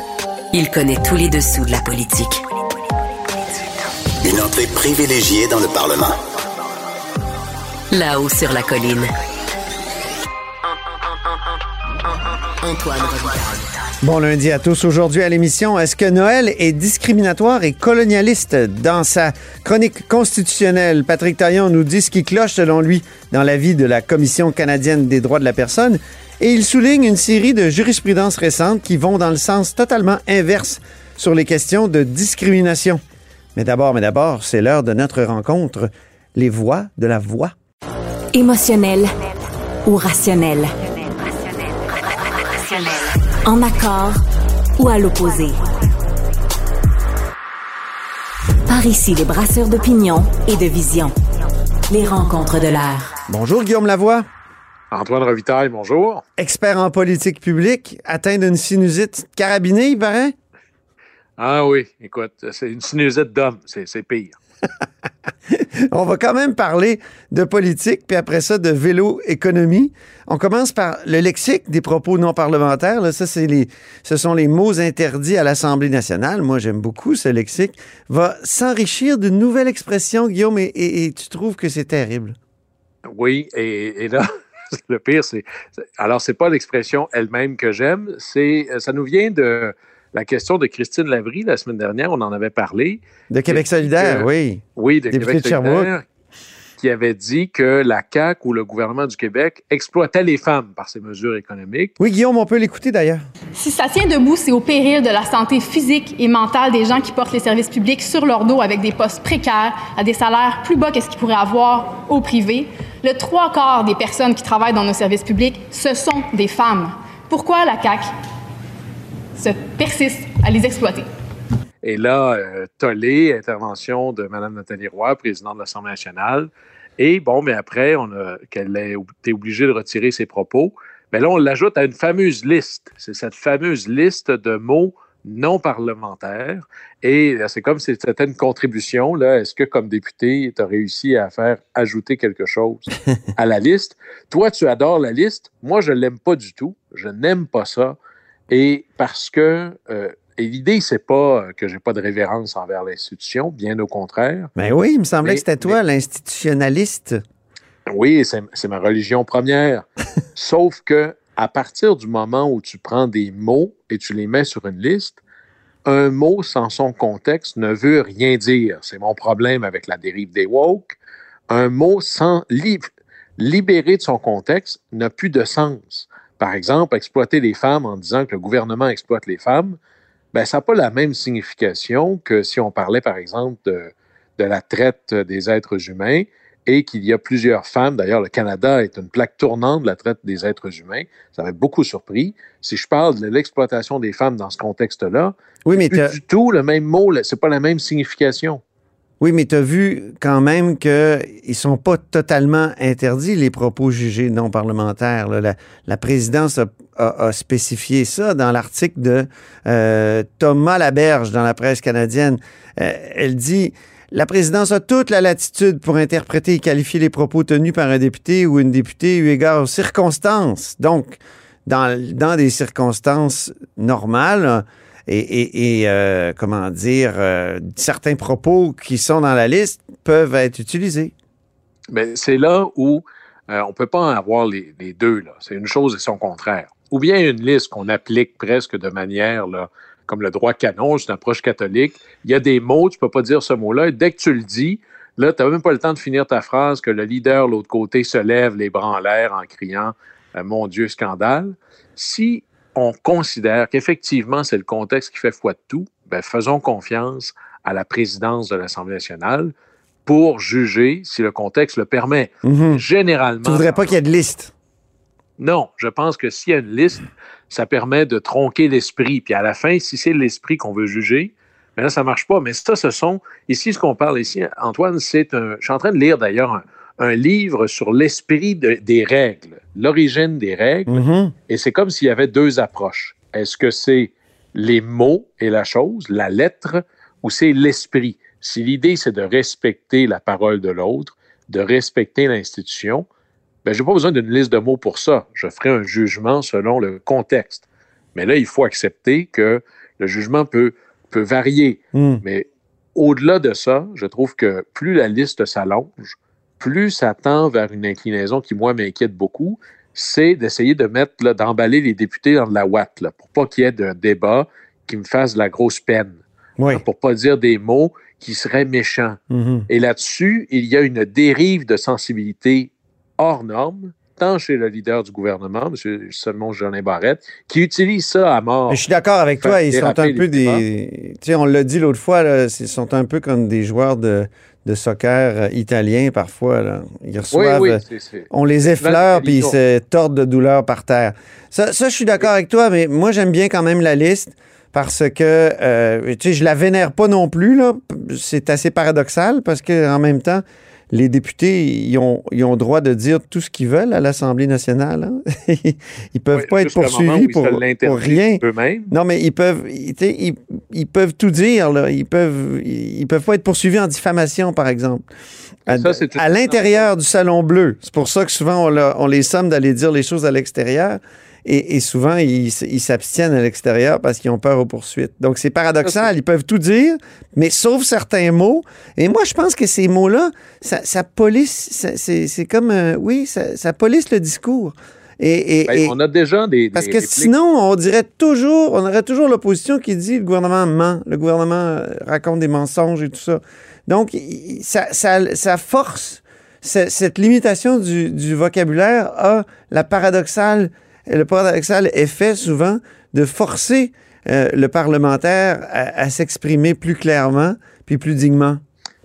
Il connaît tous les dessous de la politique. Une entrée privilégiée dans le Parlement. Là-haut sur la colline. Antoine Robitaille. Bon lundi à tous. Aujourd'hui à l'émission, est-ce que Noël est discriminatoire et colonialiste? Dans sa chronique constitutionnelle, Patrick Taillon nous dit ce qui cloche selon lui dans la vie de la Commission canadienne des droits de la personne et il souligne une série de jurisprudences récentes qui vont dans le sens totalement inverse sur les questions de discrimination. Mais d'abord, mais d'abord, c'est l'heure de notre rencontre, les voix de la voix. Émotionnel ou rationnel? En accord ou à l'opposé? Par ici, les brasseurs d'opinion et de vision. Les rencontres de l'air. Bonjour Guillaume Lavoie. Antoine Revitaille, bonjour. Expert en politique publique, atteint d'une sinusite carabinée, il paraît? Ah oui, écoute, c'est une sinusite d'homme, c'est pire. On va quand même parler de politique, puis après ça, de vélo-économie. On commence par le lexique des propos non parlementaires. Là, ça, les, ce sont les mots interdits à l'Assemblée nationale. Moi, j'aime beaucoup ce lexique. Va s'enrichir d'une nouvelle expression, Guillaume, et, et tu trouves que c'est terrible? Oui, et, et là, le pire, c'est. Alors, c'est pas l'expression elle-même que j'aime, c'est. Ça nous vient de la question de Christine Lavry la semaine dernière, on en avait parlé. De Québec solidaire, oui. Oui, de Québec solidaire. Qui avait dit que la CAQ ou le gouvernement du Québec exploitait les femmes par ses mesures économiques. Oui, Guillaume, on peut l'écouter d'ailleurs. Si ça tient debout, c'est au péril de la santé physique et mentale des gens qui portent les services publics sur leur dos avec des postes précaires, à des salaires plus bas que ce qu'ils pourraient avoir au privé. Le trois quarts des personnes qui travaillent dans nos services publics, ce sont des femmes. Pourquoi la CAQ se persiste à les exploiter? Et là, euh, tollé, intervention de Mme Nathalie Roy, présidente de l'Assemblée nationale. Et bon, mais après, on a qu'elle a été obligée de retirer ses propos. Mais là, on l'ajoute à une fameuse liste. C'est cette fameuse liste de mots non parlementaires. Et c'est comme si c'était une contribution. Là. Est-ce que, comme député, tu as réussi à faire ajouter quelque chose à la liste? Toi, tu adores la liste. Moi, je ne l'aime pas du tout. Je n'aime pas ça. Et parce que euh, et l'idée, c'est pas que j'ai pas de révérence envers l'institution, bien au contraire. Mais oui, il me semblait que c'était toi, l'institutionnaliste. Oui, c'est ma religion première. Sauf que à partir du moment où tu prends des mots et tu les mets sur une liste, un mot sans son contexte ne veut rien dire. C'est mon problème avec la dérive des woke. Un mot sans libéré de son contexte n'a plus de sens. Par exemple, exploiter les femmes en disant que le gouvernement exploite les femmes, ben, ça n'a pas la même signification que si on parlait, par exemple, de, de la traite des êtres humains et qu'il y a plusieurs femmes. D'ailleurs, le Canada est une plaque tournante de la traite des êtres humains. Ça m'a beaucoup surpris. Si je parle de l'exploitation des femmes dans ce contexte-là, oui, mais plus du tout le même mot, c'est pas la même signification. Oui, mais tu as vu quand même qu'ils ne sont pas totalement interdits, les propos jugés non parlementaires. La, présidence a, spécifié ça dans l'article de euh, Thomas Laberge dans la presse canadienne. Euh, elle dit La présidence a toute la latitude pour interpréter et qualifier les propos tenus par un député ou une députée eu égard aux circonstances. Donc, dans, dans des circonstances normales, et, euh, comment dire, euh, certains propos qui sont dans la liste peuvent être utilisés. Mais c'est là où euh, on ne peut pas avoir les, les deux. C'est une chose et son contraire. Ou bien une liste qu'on applique presque de manière là, comme le droit canon, c'est une approche catholique. Il y a des mots, tu ne peux pas dire ce mot-là. Dès que tu le dis, là, tu n'as même pas le temps de finir ta phrase que le leader, l'autre côté, se lève les bras en l'air en criant Mon Dieu, scandale. Si on considère qu'effectivement, c'est le contexte qui fait foi de tout, ben, faisons confiance à la présidence de l'Assemblée nationale pour juger si le contexte le permet. Mhm. Généralement. Tu voudrais pas qu'il y ait de liste? Non, je pense que s'il y a une liste, ça permet de tronquer l'esprit. Puis à la fin, si c'est l'esprit qu'on veut juger, mais là, ça marche pas. Mais ça, ce sont, ici, ce qu'on parle ici, Antoine, c'est un, je suis en train de lire d'ailleurs un, un livre sur l'esprit de, des règles, l'origine des règles, Mhm. et c'est comme s'il y avait deux approches. Est-ce que c'est les mots et la chose, la lettre, ou c'est l'esprit? Si l'idée, c'est de respecter la parole de l'autre, de respecter l'institution, ben, je n'ai pas besoin d'une liste de mots pour ça. Je ferai un jugement selon le contexte. Mais là, il faut accepter que le jugement peut, peut varier. Hmm. Mais au-delà de ça, je trouve que plus la liste s'allonge, plus ça tend vers une inclinaison qui, moi, m'inquiète beaucoup, c'est d'essayer de mettre, d'emballer les députés dans de la ouate, là, pour pas qu'il y ait de débat qui me fasse de la grosse peine. Oui. Pour pas dire des mots qui seraient méchants. Mhm. Et là-dessus, il y a une dérive de sensibilité hors norme, tant chez le leader du gouvernement, M. Simon Jolin Barrette, qui utilise ça à mort. Mais je suis d'accord avec toi. Ils sont un peu des. Tu sais, on l'a dit l'autre fois, là, ils sont un peu comme des joueurs de, de soccer euh, italiens parfois. Là. Ils Oui, reçoivent. oui, euh, c'est- c'est- On les effleure puis ils se tordent de douleur par terre. Ça, ça je suis d'accord avec toi, mais moi, j'aime bien quand même la liste parce que, euh, tu sais, je la vénère pas non plus. là. C'est assez paradoxal parce qu'en même temps, les députés, ils ont, ils ont droit de dire tout ce qu'ils veulent à l'Assemblée nationale. hein. ils peuvent pas être poursuivis pour, rien. Non, mais ils peuvent, ils, peuvent tout dire. Là. Ils peuvent, ils, peuvent pas être poursuivis en diffamation, par exemple. À, l'intérieur du salon bleu. C'est pour ça que souvent on les somme d'aller dire les choses à l'extérieur. Et, et souvent, ils s'abstiennent à l'extérieur parce qu'ils ont peur aux poursuites. Donc, c'est paradoxal. Ils peuvent tout dire, mais sauf certains mots. Et moi, je pense que ces mots-là, ça, ça police, ça- c'est c'est comme, euh, oui, ça, ça police le discours. Et, et- Ben, et- on a déjà des. parce que répliques. sinon, on dirait toujours, on aurait toujours l'opposition qui dit le gouvernement ment, le gouvernement euh, raconte des mensonges et tout ça. Donc, ça, ça- ça force ce- cette limitation du, du vocabulaire a la paradoxale, le paradoxal effet souvent de forcer euh, le parlementaire à, à s'exprimer plus clairement puis plus dignement.